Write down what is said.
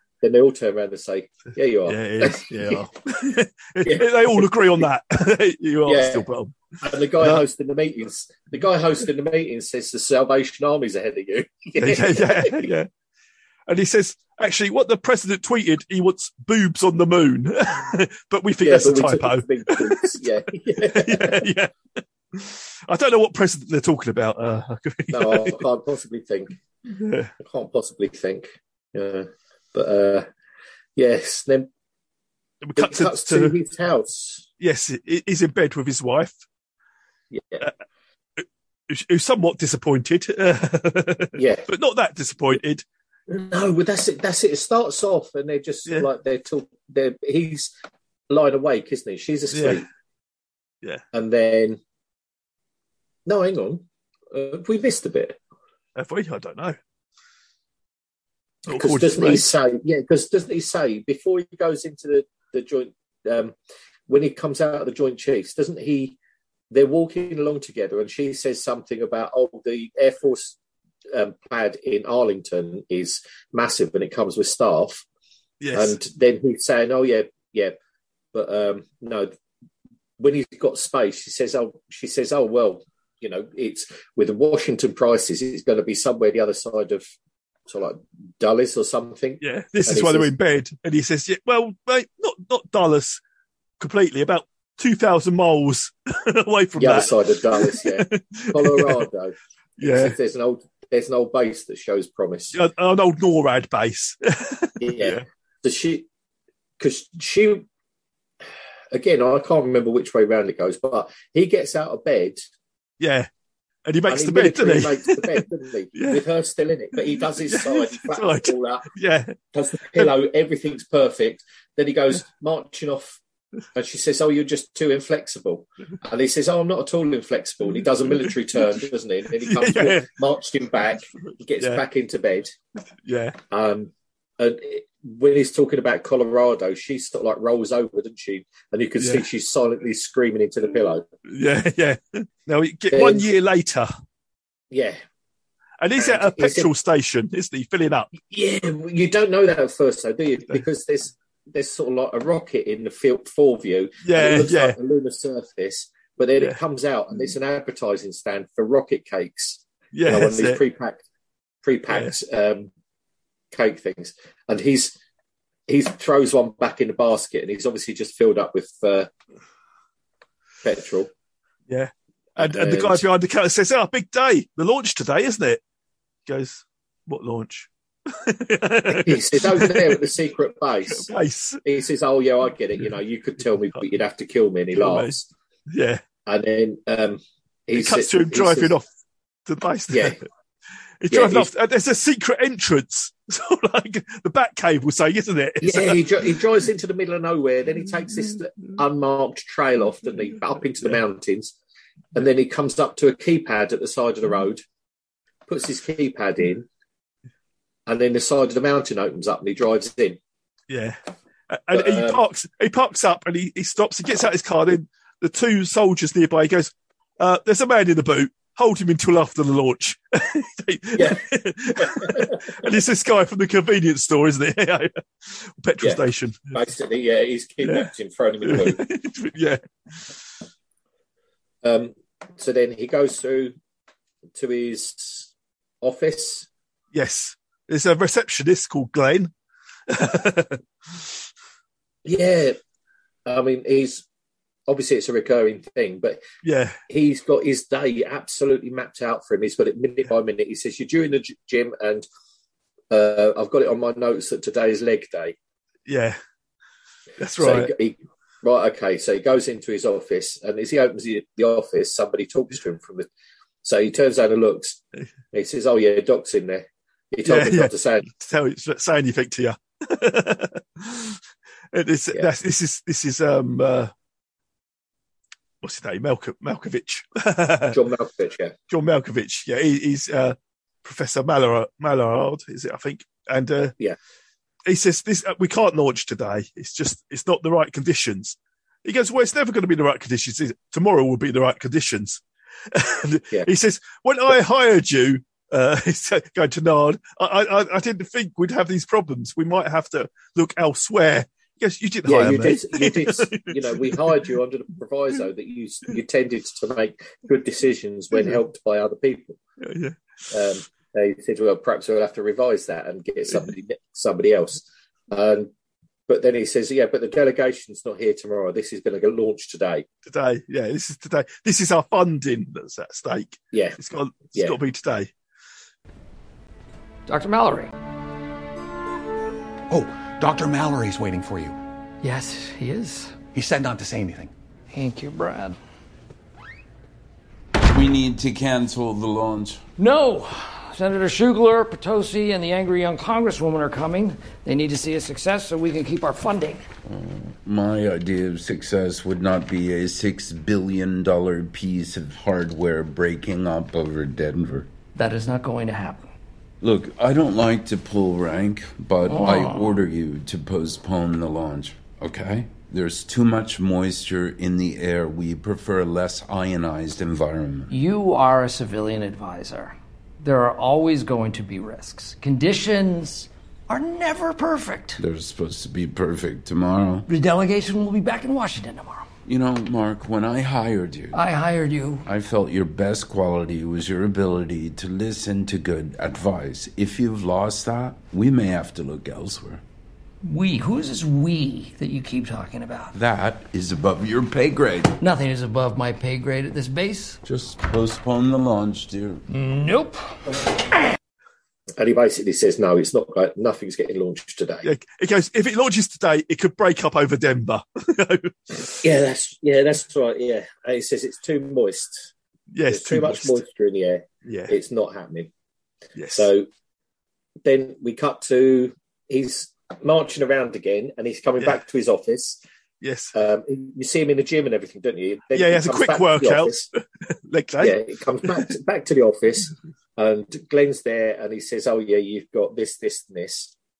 then they all turn around and say, Yeah, you are. Yeah, it is. Yeah, you are. they all agree on that. you are Yeah. still bottom. And the guy No. hosting the meetings, the guy hosting the meeting says the Salvation Army's ahead of you. Yeah, yeah, yeah, yeah. And he says, actually, what the president tweeted, he wants boobs on the moon. but we think Yeah, that's a but we took typo. the big boots, yeah. yeah, yeah. I don't know what president they're talking about. Uh, No, I can't possibly think. Yeah. I can't possibly think. Yeah. But uh, yes, then it cuts, to- to, to- his house. yes, he- he's in bed with his wife. Uh, Yeah. who's- Who's somewhat disappointed, yeah, but not that disappointed. No, but that's it. That's it. It starts off, and they're just like they're talk. They're he's lying awake, isn't he? She's asleep. Yeah. And then, no, hang on, uh, we missed a bit. Have we? I don't know. Or Because gorgeous doesn't he race. say? Yeah, because doesn't he say before he goes into the the joint um, when he comes out of the joint chiefs? Doesn't he? They're walking along together, and she says something about oh, the air force um, pad in Arlington is massive, and it comes with staff. Yes. And then he's saying, oh yeah, yeah, but um, no. When he's got space, she says, oh, she says, oh well, you know, it's with the Washington prices, it's going to be somewhere the other side of sort of like Dulles or something. Yeah, this And is he why they're says- in bed. And he says, yeah, well, mate, not, not Dallas completely, about 2,000 miles away from the that. other side of Dallas, yeah, Colorado. Yeah. Says there's an old there's an old base that shows promise. An an old NORAD base. Yeah, so she because she again, I can't remember which way round it goes, but he gets out of bed. Yeah. And he makes and the bed, literally doesn't he? makes the bed, doesn't he? Yeah. With her still in it, but he does his side, he flaps Right. it all out, yeah. does the pillow, everything's perfect. Then he goes marching off. And she says, "Oh, you're just too inflexible." And he says, "Oh, I'm not at all inflexible." And he does a military turn, doesn't he? And then he comes Yeah. walk- marching back, he gets Yeah. back into bed. Yeah. Um, and it- when he's talking about Colorado, she sort of like rolls over, doesn't she? And you can Yeah. see she's silently screaming into the pillow. Yeah. Yeah. Now, we get Then- one year later, Yeah, and he's at a And he said- petrol station, isn't he? Filling up. Yeah, well, you don't know that at first, though, do you? Because there's there's sort of like a rocket in the field for view. and Yeah, it looks yeah. like a lunar surface, but then Yeah. it comes out and it's an advertising stand for rocket cakes. you Yeah, know, one of that's these it. pre-packed pre-packed um, cake things, and he's he throws one back in the basket, and he's obviously just filled up with uh, petrol. Yeah. And, and the And- guy behind the counter says, oh, big day. The launch today, isn't it? He goes, what launch? He says over there at the secret base. Base. He says, "Oh yeah, I get it. You know, you could tell me, but you'd have to kill me." And he Kill me. laughs. Yeah. And then um, he It cuts said- to him he driving says- off to the base. Yeah. He's Yeah, driving he- off. and There's a secret entrance. So like the back cave will say, isn't it? Yeah, he, dri- he drives into the middle of nowhere. Then he takes this unmarked trail off, doesn't he, up into the mountains, and then he comes up to a keypad at the side of the road, puts his keypad in, and then the side of the mountain opens up and he drives in. Yeah. And But, he um, parks. He parks up and he, he stops. He gets out his car. Then the two soldiers nearby. He goes, uh, "There's a man in the boot. Hold him until after the launch." yeah. and it's this guy from the convenience store, isn't it? Petrol Yeah. station. Basically, yeah, he's kidnapped him, thrown him in the boot. yeah. Um, so then he goes through to his office. Yes. There's a receptionist called Glenn. Yeah, I mean he's obviously it's a recurring thing, but yeah, he's got his day absolutely mapped out for him. He's got it minute by minute. He says, "You're due in the gy- gym," and uh, I've got it on my notes that today is leg day. Yeah. That's So right. he, he- right. Okay. So he goes into his office, and as he opens the, the office, somebody talks to him from the. So he turns around and looks. and He says, "Oh yeah, Doc's in there." He told Yeah, me yeah. not to say. it. tell you, say anything to you. And this, that's, this is this is um uh, what's his name? Malko- Malkovich. John Malkovich. Yeah. John Malkovich. Yeah, he, he's uh, Professor Mallard. Mallard is it? I think. And uh, yeah, he says this: uh, we can't launch today. It's just it's not the right conditions. He goes, well, it's never going to be the right conditions. is it? Tomorrow will be the right conditions. And He says, when I hired you, uh, he's going to Nard, I, I, I didn't think we'd have these problems. We might have to look elsewhere. He goes, you did Yeah, hire you me. did. You did. You know, we hired you under the proviso that you you tended to make good decisions when helped by other people. yeah. Um, they said, "Well, perhaps we'll have to revise that and get somebody somebody else." Um, but then he says, "Yeah, but the delegation's not here tomorrow. This is going to get launched today." Today, yeah, this is today. This is our funding that's at stake. Yeah, it's got, it's Yeah. got to be today. Dr. Mallory. Oh, Dr. Mallory's waiting for you. Yes, he is. He said not to say anything. Thank you, Brad. We need to cancel the launch. No! Senator Shugler, Potosi, and the angry young congresswoman are coming. They need to see a success so we can keep our funding. My idea of success would not be a six billion dollar piece of hardware breaking up over Denver. That is not going to happen. Look, I don't like to pull rank, but I Oh. order you to postpone the launch, okay? There's too much moisture in the air. We prefer less ionized environment. You are a civilian advisor. There are always going to be risks. Conditions are never perfect. They're supposed to be perfect tomorrow. The delegation will be back in Washington tomorrow. You know, Mark, when I hired you, I hired you. I felt your best quality was your ability to listen to good advice. If you've lost that, we may have to look elsewhere. We. Who is this we that you keep talking about? That is above your pay grade. Nothing is above my pay grade at this base. Just postpone the launch, dear. Nope. And he basically says, "No, it's not. Like, nothing's getting launched today." Yeah, it goes. If it launches today, it could break up over Denver. Yeah, that's yeah, that's right. Yeah, and he says it's too moist. Yeah, it's There's too, too much moist. moisture in the air. Yeah. it's not happening. Yes. So then we cut to he's marching around again, and he's coming back to his office. Yes. Um, you see him in the gym and everything, don't you? Then yeah, he has a comes quick back to the workout. office. Leg day. Yeah, he comes back to, back to the office, and Glenn's there, and he says, "Oh yeah, you've got this, this, and this